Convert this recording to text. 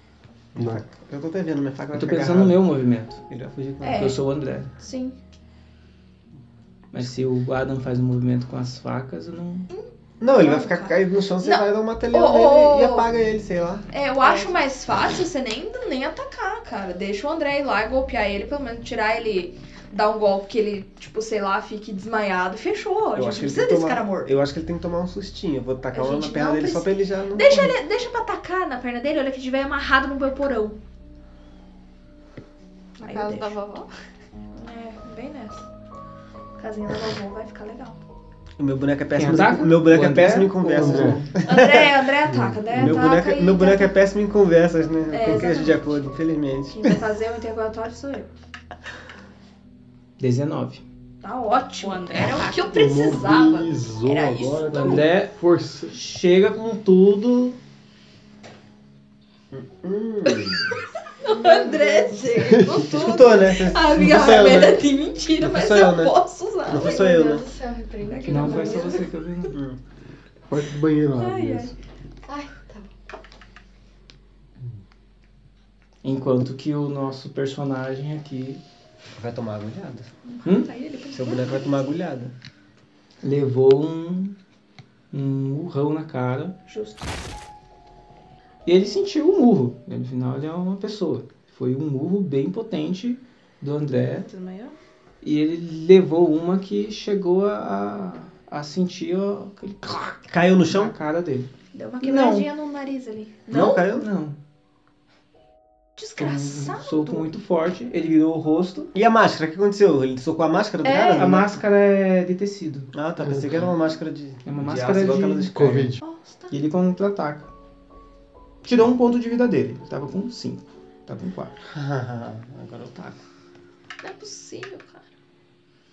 Não. Eu tô até vendo, minha faca Eu vai tô ficar pensando no agarrada. meu movimento. Ele vai fugir com É. Eu sou o André. Sim. Mas se o Adam faz um movimento com as facas, eu não. Não, ele vai ficar caído no chão, você Não. vai dar um matelhão Ô, nele e ô, ô. apaga ele, sei lá. É, eu acho mais fácil você nem, nem atacar, cara. Deixa o André ir lá e golpear ele, pelo menos tirar ele, dar um golpe que ele, tipo, sei lá, fique desmaiado. Fechou. A gente não precisa tem que desse tomar- cara morto. Eu acho que ele tem que tomar um sustinho. Eu vou tacar A uma na gente perna não dele só pra ele já não. Deixa, ele, deixa pra atacar na perna dele, olha que tiver amarrado no meu porão. Na Aí casa eu da vovó. É, bem nessa. Casinha da vovó vai ficar legal. O meu boneco é péssimo. ataca? O meu boneco O é André? péssimo em O conversas. André. né? André, André ataca, André Meu ataca. boneco, e meu boneco é tenta- péssimo em conversas, né? É, Tem que agir de exatamente. acordo, infelizmente. Quem vai fazer o interrogatório sou eu. 19. Tá ótimo. O André Era o que eu precisava. Mobilizou Era isso. agora. O né? André Tá Força. chega com tudo. Hum. O André chega com tudo. Escutou, né? Cê- A minha Não sou eu, né? remédio de mentira, Não mas sou eu, eu, né? posso usar. Não sou eu, Meu né? Deus do céu, repreenda É aqui Não, na foi mão. só você que eu vi. Hum. Porta do banheiro lá. Ai, mesmo. Ai, tá bom. Enquanto que o nosso personagem aqui Vai tomar agulhada. hum, Tá aí, ele precisa. Seu boneco vai tomar agulhada. levou um, um murrão na cara. Justo. E ele sentiu um murro. né? No final, ele é uma pessoa. Foi um murro bem potente do André. Desmaiou? E ele levou uma que chegou a, a sentir ó, aquele clac Caiu no na chão? cara dele. Deu uma Não. quebradinha no nariz ali. Não caiu. Não. Foi Um Desgraçado. soco muito forte. Ele virou o rosto. E a máscara? O que aconteceu? Ele socou a máscara do É. cara? A máscara é de tecido. Ah, tá. Pensei que era uma máscara de. É uma de máscara aço, igual de- aquela dos caras. Covid. Bosta. E ele contra-ataca. Tirou um ponto de vida dele. Ele tava com 5. Tá com 4. Agora eu taco. Não é possível, cara.